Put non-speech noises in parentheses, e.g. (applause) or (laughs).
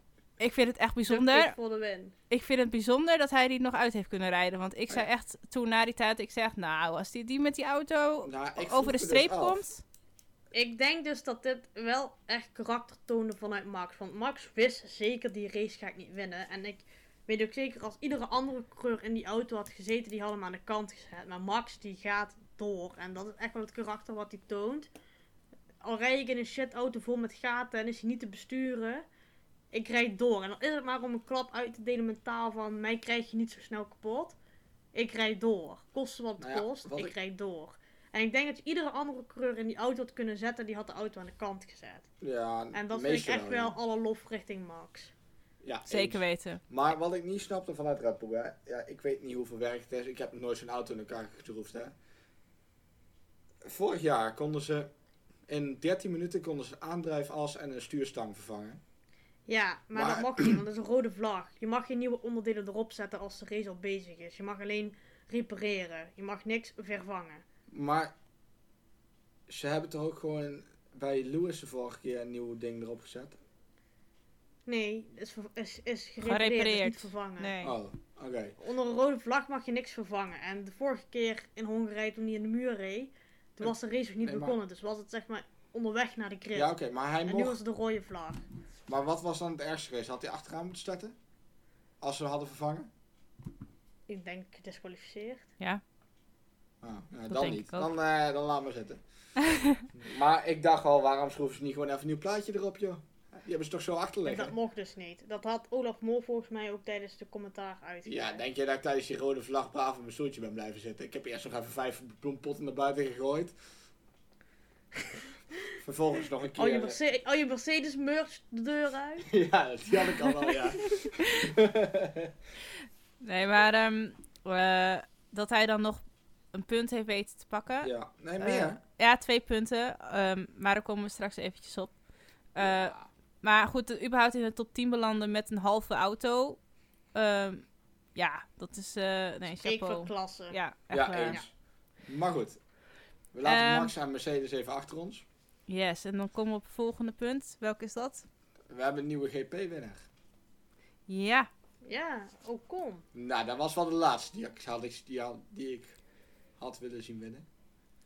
ik vind het echt Terug bijzonder. voor de win. Ik vind het bijzonder dat hij die nog uit heeft kunnen rijden. Want ik zei echt toen na die tijd, ik zeg, nou, als die, die met die auto Nou, ik vroeg over me de dus streep af. komt... Ik denk dus dat dit wel echt karakter toonde vanuit Max. Want Max wist zeker die race ga ik niet winnen. En ik weet ook zeker als iedere andere coureur in die auto had gezeten, die had hem aan de kant gezet. Maar Max die gaat door. En dat is echt wel het karakter wat hij toont. Al rijd ik in een shit auto vol met gaten en is hij niet te besturen. Ik rijd door. En dan is het maar om een klap uit te delen mentaal van mij krijg je niet zo snel kapot. Ik rijd door. Koste wat het Nou ja, kost, wat ik ik- rijd door. En ik denk dat je iedere andere coureur in die auto had kunnen zetten, die had de auto aan de kant gezet. Ja, En dat vind ik meestal echt wel alle lof richting Max. Ja, Zeker eens. weten. Maar wat ik niet snapte vanuit Red Bull, hè, ja, ik weet niet hoeveel werk het is. Ik heb nog nooit zo'n auto in elkaar getroefd. Hè. Vorig jaar konden ze in 13 minuten konden ze een aandrijfas en een stuurstang vervangen. Ja, maar, Maar- dat mag niet, want dat is een rode vlag. Je mag geen nieuwe onderdelen erop zetten als de race al bezig is. Je mag alleen repareren. Je mag niks vervangen. Maar ze hebben toch ook gewoon bij Lewis de vorige keer een nieuw ding erop gezet? Nee, is, ver- is, is gerepareerd, is Gerepareerd. niet vervangen. Nee. Oh, oké. Onder een rode vlag mag je niks vervangen. En de vorige keer in Hongarije, toen hij in de muur reed, toen was de race nog Nee, niet maar- begonnen. Dus was het zeg maar onderweg naar de grid. Ja, oké, maar hij en nu mocht... was het de rode vlag. Maar wat was dan het ergste geweest? Had hij achteraan moeten starten? Als ze hem hadden vervangen? Ik denk gedisqualificeerd. Ja. Ah, ja, denk dan niet. ik ook. Dan, eh dan laat maar (laughs) zitten. maar ik dacht al, waarom schroeven ze niet gewoon even een nieuw plaatje erop, joh? Die hebben ze toch zo En achterleggen? dat mocht dus niet. Dat had Olaf Mol volgens mij ook tijdens de commentaar Ja, uitgelegd. denk je dat ik tijdens die rode vlag braaf op mijn stoeltje ben blijven zitten? Ik heb eerst nog even vijf bloempotten naar buiten gegooid. Vervolgens nog een keer. Oh, eh, al, je Merce- al je Mercedes merch de deur uit. (laughs) ja, die had ik al wel, (laughs) ja. Nee, maar ehm, eh, dat hij dan nog een punt heeft weten te pakken. ja. Nee, Eh, meer. ja, twee punten. ehm, maar daar komen we straks eventjes op. Eh, Ja. Maar goed, het überhaupt in de top 10 belanden met een halve auto. ehm, ja, dat is... eh nee, Steek voor chapeau. klasse. Ja, echt ja, waar. eens. Maar goed. We laten Ehm. Max en Mercedes even achter ons. Yes, en dan komen we op het volgende punt. Welk is dat? We hebben een nieuwe GP-winnaar. Ja, Ja, oh kom. Nou, dat was wel de laatste die ik had, die had, die ik had willen zien winnen.